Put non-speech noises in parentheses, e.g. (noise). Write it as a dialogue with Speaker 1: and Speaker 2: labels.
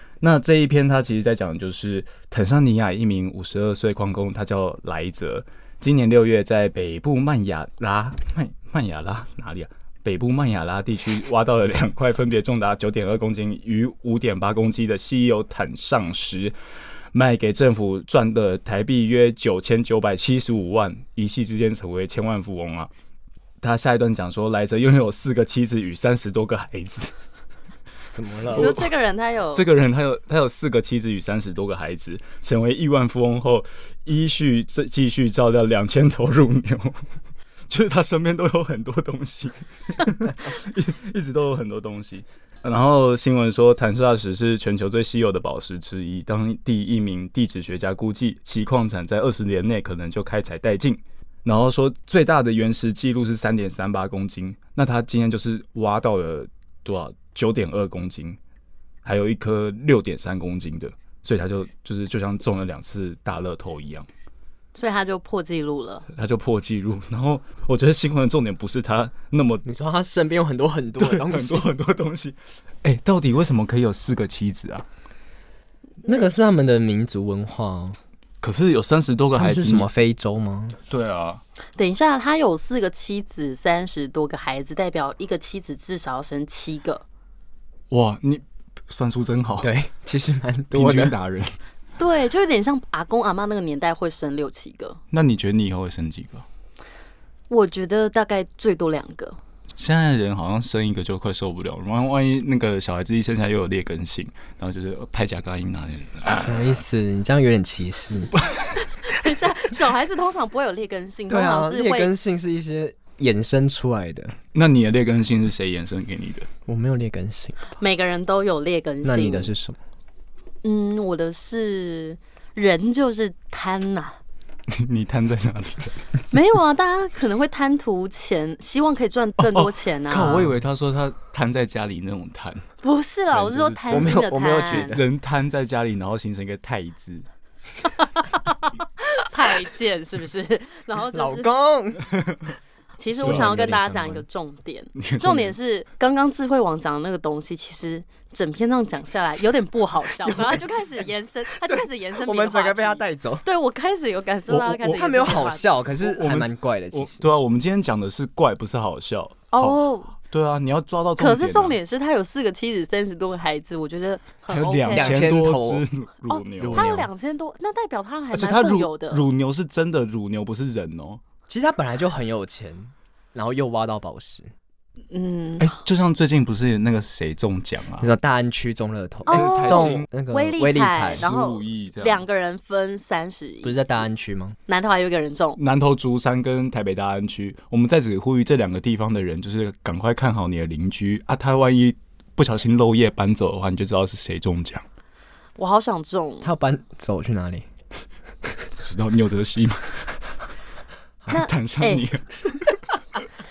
Speaker 1: 那这一篇它其实在讲的就是坦桑尼亚一名五十二岁矿工，他叫莱泽，今年六月在北部曼雅拉曼曼雅拉哪里啊？北部曼雅拉地区挖到了两块分别重达九点二公斤与五点八公斤的稀有坦上石，卖给政府赚的台币约九千九百七十五万，一夕之间成为千万富翁啊！他下一段讲说，莱泽拥有四个妻子与三十多个孩子。
Speaker 2: 怎么了
Speaker 3: 你说这个人他有
Speaker 1: 这个人他有他有四个妻子与三十多个孩子，成为亿万富翁后，依序这继续照料两千头乳牛， (laughs) 就是他身边都有很多东西， (laughs) 一一直都有很多东西。然后新闻说，坦沙石是全球最稀有的宝石之一，当地一名地质学家估计，其矿产在二十年内可能就开采殆尽。然后说最大的原石记录是三点三八公斤，那他今天就是挖到了多少九点二公斤，还有一颗六点三公斤的，所以他就就是就像中了两次大乐透一样，
Speaker 3: 所以他就破纪录了。
Speaker 1: 他就破纪录。 (laughs) 然后我觉得新闻的重点不是他那么
Speaker 2: 你说他身边有很多很多的
Speaker 1: 对
Speaker 2: 东
Speaker 1: 很
Speaker 2: 西
Speaker 1: 多，很多东西，哎、到底为什么可以有四个妻子啊？
Speaker 2: 那个是他们的民族文化哦。
Speaker 1: 可是有三十多个
Speaker 2: 他
Speaker 1: 孩
Speaker 2: 们
Speaker 1: 子
Speaker 2: 是什么？非洲吗？
Speaker 1: 对啊，
Speaker 3: 等一下，他有四个妻子，三十多个孩子，代表一个妻子至少要生七个。
Speaker 1: 哇，你算术真好， (laughs)
Speaker 2: 对，其实蛮
Speaker 1: 平
Speaker 2: 多
Speaker 1: 均
Speaker 2: 的。
Speaker 1: 达人。
Speaker 3: 对，就有点像阿公阿妈那个年代会生六七个，
Speaker 1: 那你觉得你以后会生几个？
Speaker 3: 我觉得大概最多两个。
Speaker 1: 现在的人好像生一个就快受不了，万万一那个小孩子一生下来又有劣根性，然后就是拍甲肝音那啊里，
Speaker 2: 什么意思？你这样有点歧视。
Speaker 3: 等一下， (laughs) 小孩子通常不会有劣根性，通
Speaker 2: (laughs) 对啊，
Speaker 3: 常是
Speaker 2: 劣
Speaker 3: 会
Speaker 2: 根性是一些衍生出来的。
Speaker 1: 那你的劣根性是谁衍生给你的？
Speaker 2: 我没有劣根性，
Speaker 3: 每个人都有劣根
Speaker 2: 那你
Speaker 3: 性。
Speaker 2: 的是什么？
Speaker 3: 嗯，我的是人就是贪呐、
Speaker 1: (laughs) 你摊在
Speaker 3: (laughs)
Speaker 1: 哪里？
Speaker 3: 没有啊，大家可能会贪图钱，希望可以赚更
Speaker 2: 哦
Speaker 3: 多钱啊。
Speaker 1: 靠！我以为他说他瘫在家里那种
Speaker 3: (laughs)
Speaker 1: 瘫，
Speaker 3: 不是啦，
Speaker 1: 人
Speaker 3: 我是说
Speaker 1: 就是
Speaker 3: 贪心的
Speaker 2: 我没有我没有觉
Speaker 3: 贪
Speaker 2: 得， (laughs)
Speaker 1: 人瘫在家里，然后形成一个太字。
Speaker 3: 太贱是不是？ (laughs) 然后就
Speaker 2: 老
Speaker 3: 是，
Speaker 2: 公，
Speaker 3: 其实
Speaker 2: 是
Speaker 3: 我想要
Speaker 2: 有
Speaker 3: 跟
Speaker 2: 点
Speaker 3: 大家
Speaker 2: 相
Speaker 3: 讲一
Speaker 2: 关
Speaker 3: 个重点，
Speaker 1: 点
Speaker 3: 重点是刚刚智慧王讲的那个东西，其实整篇上讲下来有点不好笑，然后就开始延伸，他就开始延伸。
Speaker 2: 我们整个被他。带走。
Speaker 3: 对，我开始有感受
Speaker 1: 我
Speaker 3: 到
Speaker 1: 我
Speaker 3: 他开始
Speaker 1: 我
Speaker 3: 延伸别的话题。
Speaker 2: 他没有好笑，可是
Speaker 1: 我我
Speaker 2: 还
Speaker 1: 们
Speaker 2: 蛮怪的。其
Speaker 1: 我
Speaker 2: 实
Speaker 1: 对啊，我们今天讲的是怪，不是好笑。好，
Speaker 3: 哦。
Speaker 1: 对啊，你要抓到重点啊。
Speaker 3: 可是重点是他有四个妻子，三十多个孩子，我觉得
Speaker 1: 还
Speaker 3: 很
Speaker 1: 有
Speaker 3: OK。哦
Speaker 1: 两千多只乳
Speaker 2: 乳
Speaker 1: 牛，
Speaker 3: 他有
Speaker 2: 牛
Speaker 3: 两千多，那代表他还
Speaker 1: 而且他
Speaker 3: 蛮富
Speaker 1: 乳
Speaker 3: 有的。
Speaker 1: 乳牛是真的乳牛，不是人哦。
Speaker 2: 其实他本来就很有钱，然后又挖到宝石。
Speaker 3: 嗯，
Speaker 1: 哎，就像最近不是那个谁中奖啊
Speaker 2: 你，说大安区中乐透，
Speaker 3: 哦
Speaker 2: 哎
Speaker 3: 台
Speaker 2: 中
Speaker 1: 新
Speaker 2: 那个
Speaker 3: 威力
Speaker 2: 威力
Speaker 3: 彩
Speaker 2: 彩，
Speaker 3: 然后
Speaker 1: 15亿这样
Speaker 3: 两个人分三十亿
Speaker 2: 不，是在大安区吗？
Speaker 3: 南头还有一个人中。
Speaker 1: 南投竹山跟台北大安区，我们在此呼吁这两个地方的人，就是赶快看好你的邻居啊！他万一不小心漏夜搬走的话，你就知道是谁中奖。
Speaker 3: 我好想
Speaker 2: (laughs)
Speaker 3: 中。
Speaker 2: 他要搬走去哪里？
Speaker 1: 不知道你有这个戏
Speaker 3: (laughs)
Speaker 1: 吗？
Speaker 3: 那
Speaker 1: 坦桑尼亚，
Speaker 3: 哎